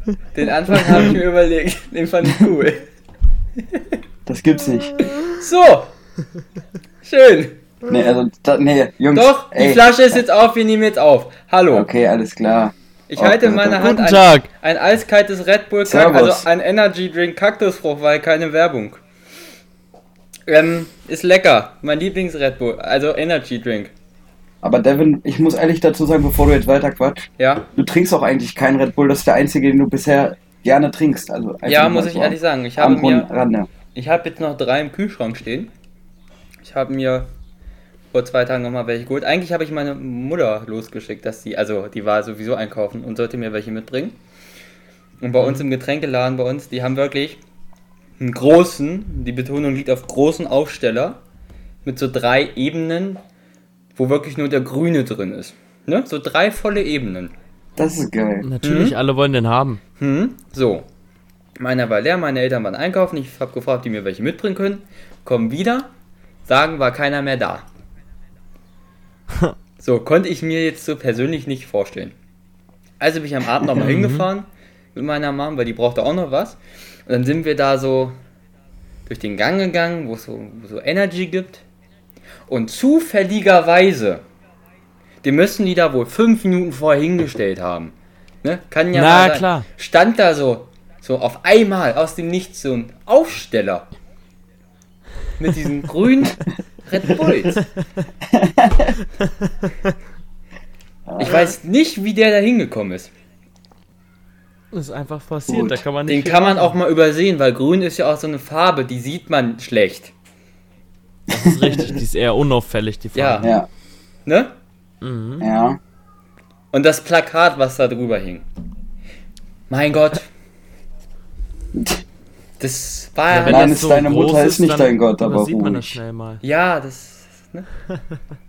Den Anfang habe ich mir überlegt. Den fand ich cool. Das gibt's nicht. So. Schön. Nee, also, da, nee, Jungs. Doch, die ey. Flasche ist jetzt auf. Wir nehmen jetzt auf. Hallo. Okay, alles klar. Ich halte in Oh Gott, meiner oh Hand Guten ein, Tag. ein eiskaltes Red Bull, Kack, Servus. also ein Energy Drink Kaktusfrucht, weil keine Werbung. Ähm, ist lecker. Mein Lieblings Red Bull, also Energy Drink. Gott. Aber Devin, ich muss ehrlich dazu sagen, bevor du jetzt weiter quatscht, Ja, du trinkst auch eigentlich keinen Red Bull. Das ist der einzige, den du bisher gerne trinkst. Also, einfach ja, mal muss ich so ehrlich sagen. Ich habe Am mir, Rande. ich habe jetzt noch drei im Kühlschrank stehen. Ich habe mir vor zwei Tagen nochmal welche geholt. Eigentlich habe ich meine Mutter losgeschickt, dass sie, also die war sowieso einkaufen und sollte mir welche mitbringen. Und bei uns im Getränkeladen, bei uns, die haben wirklich einen großen, die Betonung liegt auf großen Aufsteller mit so drei Ebenen, wo wirklich nur der Grüne drin ist. Ne? So drei volle Ebenen. Das ist Mhm. geil. Natürlich, alle wollen den haben. Hm, so. Meiner war leer, meine Eltern waren einkaufen. Ich habe gefragt, ob die mir welche mitbringen können. Kommen wieder, sagen, war keiner mehr da. So, konnte ich mir jetzt so persönlich nicht vorstellen. Also bin ich am Abend nochmal hingefahren mit meiner Mom, weil die brauchte auch noch was. Und dann sind wir da so durch den Gang gegangen, wo es so, wo so Energy gibt. Und zufälligerweise, die müssen die da wohl fünf Minuten vorher hingestellt haben. Ne? Kann ja Na, mal sein. klar. Stand da so, so auf einmal aus dem Nichts so ein Aufsteller. Mit diesen grünen Red Bulls. Ich weiß nicht, wie der da hingekommen ist. Das ist einfach passiert, Gut. da kann man Den nicht. kann man auch mal übersehen, weil grün ist ja auch so eine Farbe, die sieht man schlecht. Das ist richtig, die ist eher unauffällig, die Ja. Farbe. Ja, Ne? ja. Und das Plakat, was da drüber hing. Mein Gott. Das war Wenn ja. Nein, das ist deine groß Mutter, ist nicht dann dein Gott, aber übersieht man das ruhig. schnell mal. Ja, das. Ne?